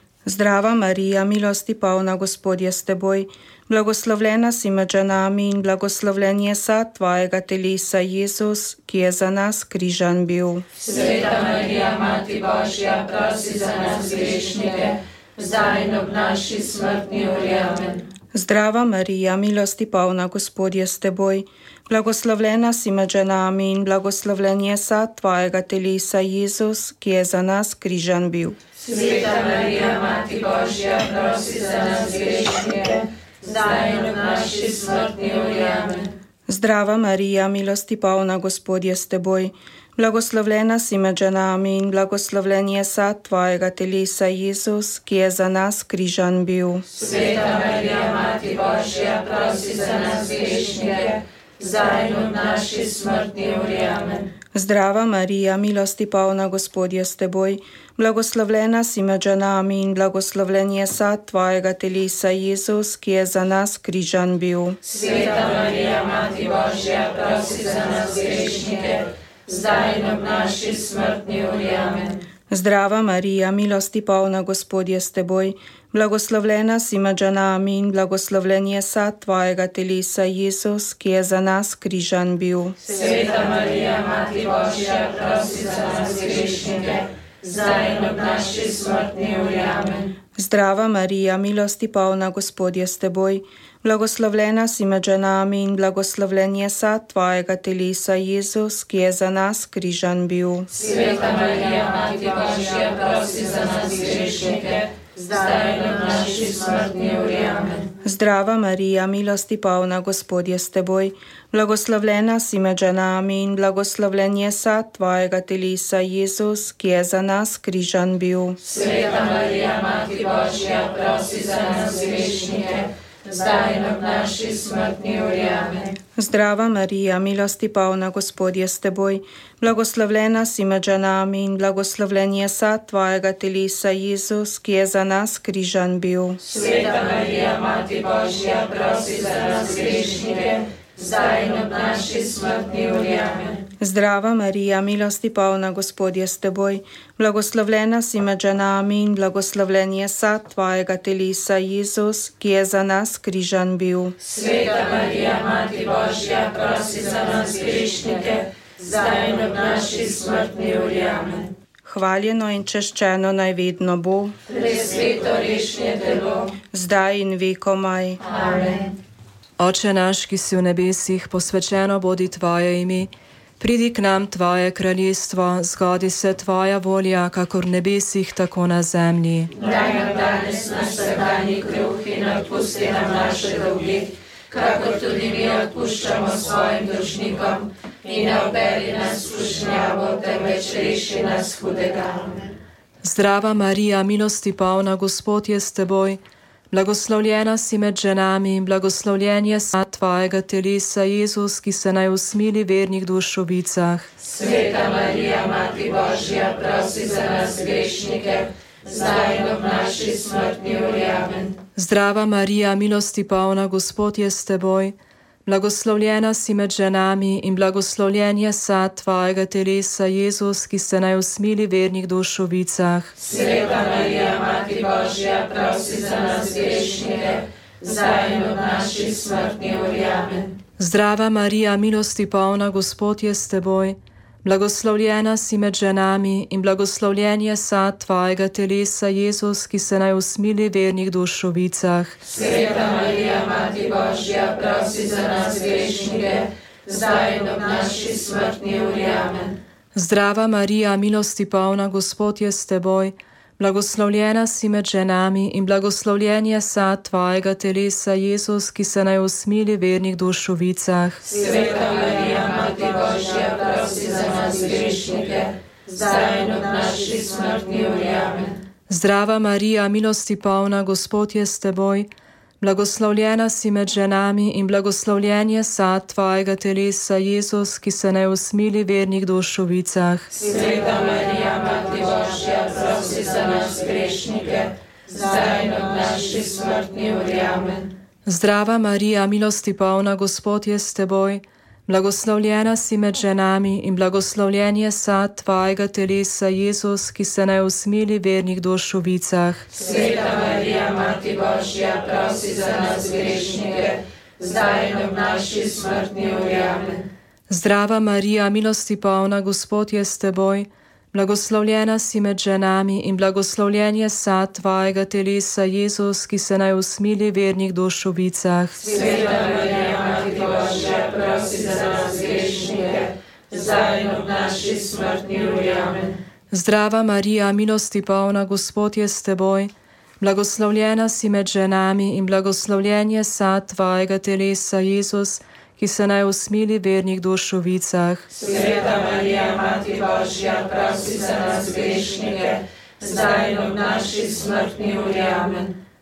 Zdrava Marija, milosti polna, Gospod je s teboj, blagoslovljena si med ženami in blagoslovljen je sad tvojega telesa, Jezus, ki je za nas križan bil. Sveta Marija, Mati Božja, prosi za nas grešnike, zdaj in ob naši smrtni uri. Amen. Zdrava Marija, milosti polna, Gospod je s teboj, blagoslovljena si med ženami in blagoslovljen je sad tvojega telesa, Jezus, ki je za nas križan bil. Sveta Marija, Mati Božja, prosi za nas grešnike, zdaj in ob naši smrtni uri. Amen. Zdrava Marija, milosti polna, Gospod je s teboj, blagoslovljena si med ženami in blagoslovljen je sad tvojega telesa, Jezus, ki je za nas križan bil. Sveta Marija, Mati Božja, prosi za nas grešnike, zdaj ob naši smrtni uri. Amen. Zdrava Marija, milosti polna, Gospod je s teboj, blagoslovljena si med ženami in blagoslovljen je sad tvojega telesa, Jezus, ki je za nas križan bil. Sveta Marija, Mati Božja, prosi za nas grešnike, zdaj ob naši smrtni uri. Zdrava Marija, milosti polna, Gospod je s teboj, blagoslovljena si med ženami in blagoslovljen je sad tvojega telesa, Jezus, ki je za nas križan bil. Sveta Marija, Mati Božja, prosi za nas grešnike, zdaj in ob naši smrtni uri. Amen. Zdrava Marija, milosti polna, Gospod je s teboj, blagoslovljena si med ženami in blagoslovljen je sad tvojega telesa, Jezus, ki je za nas križan bil. Sveta Marija, Mati Božja, prosi za nas grešnike, zdaj in v naši smrtni uri. Amen. Zdrava Marija, milosti polna, Gospod je s teboj, blagoslovljena si med ženami in blagoslovljen je sad tvojega telesa, Jezus, ki je za nas križan bil. Sveta Marija, Mati Božja, prosi za nas grešnike, zdaj in v naši smrtni uri. Amen. Zdrava Marija, milosti polna, Gospod je s teboj, blagoslovljena si med ženami in blagoslovljen je sad tvojega telesa, Jezus, ki je za nas križan bil. Sveta Marija, Mati Božja, prosi za nas grešnike, zdaj in v naši smrtni uri. Amen. Zdrava Marija, milosti polna, Gospod je s teboj, blagoslovljena si med ženami in blagoslovljen je sad tvojega telesa, Jezus, ki je za nas križan bil. Sveta Marija, Mati Božja, prosi za nas grešnike, zdaj in v naši smrtni uri. Amen. Hvaljeno in češčeno naj vedno bo, Presveto rešnje telo. zdaj in vekomaj. Amen. Oče naš, ki si v nebesih, posvečeno bodi tvoje ime, pridi k nam tvoje kraljestvo, zgodi se tvoja volja, kakor v nebesih, tako na zemlji. Daj nam danes naš vsakdanji kruh in odpusti nam naše dolge, kakor tudi mi odpuščamo svojim dolžnikom. In ne obeli nas skušnjavo, temveč reši nas hudega. Zdrava Marija, milosti polna, Gospod je s teboj, blagoslovljena si med ženami in blagoslovljen je sad tvojega telesa, Jezus, ki se naj usmili vernih dušovicah. Sveta Marija, Mati Božja, prosi za nas grešnike, zdaj in v naši smrtni uri. Zdrava Marija, milosti polna, Gospod je s teboj, blagoslovljena si med ženami in blagoslovljen je sad tvojega telesa, Jezus, ki se naj usmili vernih dušovicah. Sveta Marija, Mati Božja, prosi za nas grešnike, zdaj in v naši smrtni uri. Amen. Zdrava Marija, milosti polna, Gospod je s teboj, blagoslovljena si med ženami in blagoslovljen je sad tvojega telesa, Jezus, ki se naj usmili vernih dušovicah. Sveta Marija, Mati Božja, prosi za nas grešnike, zdaj in v naši smrtni uri. Amen. Zdrava Marija, milosti polna, Gospod je s teboj, blagoslovljena si med ženami in blagoslovljen je sad tvojega telesa, Jezus, ki se naj usmili vernih dušovicah. Sveta Marija, Mati Božja, prosi za nas grešnike, zdaj in v naši smrtni uri. Amen. Zdrava Marija, milosti polna, Gospod je s teboj, blagoslovljena si med ženami in blagoslovljen je sad tvojega telesa, Jezus, ki se naj usmili vernih dušovicah. Sveta Marija, Mati Božja, prosi za nas grešnike, zdaj in v naši smrtni uri. Amen. Zdrava Marija, milosti polna, Gospod je s teboj, blagoslovljena si med ženami in blagoslovljen je sad tvojega telesa, Jezus, ki se naj usmili vernih dušovicah. Sveta Marija, Mati Božja, prosi za nas grešnike, zdaj in v naši smrtni uri. Amen. Zdrava Marija, milosti polna, Gospod je s teboj, blagoslovljena si med ženami in blagoslovljen je sad tvojega telesa, Jezus, ki se naj usmili vernih dušovicah. Sveta Marija, Mati Božja, prosi za nas grešnike, zdaj in v naši smrtni uri. Amen. Zdrava Marija, milosti polna, Gospod je s teboj, blagoslovljena si med ženami in blagoslovljen je sad tvojega telesa, Jezus, ki se naj usmili vernih dušovicah. Sveta Marija, Mati Božja, prosi za nas grešnike, zdaj in v naši smrtni uri. Amen.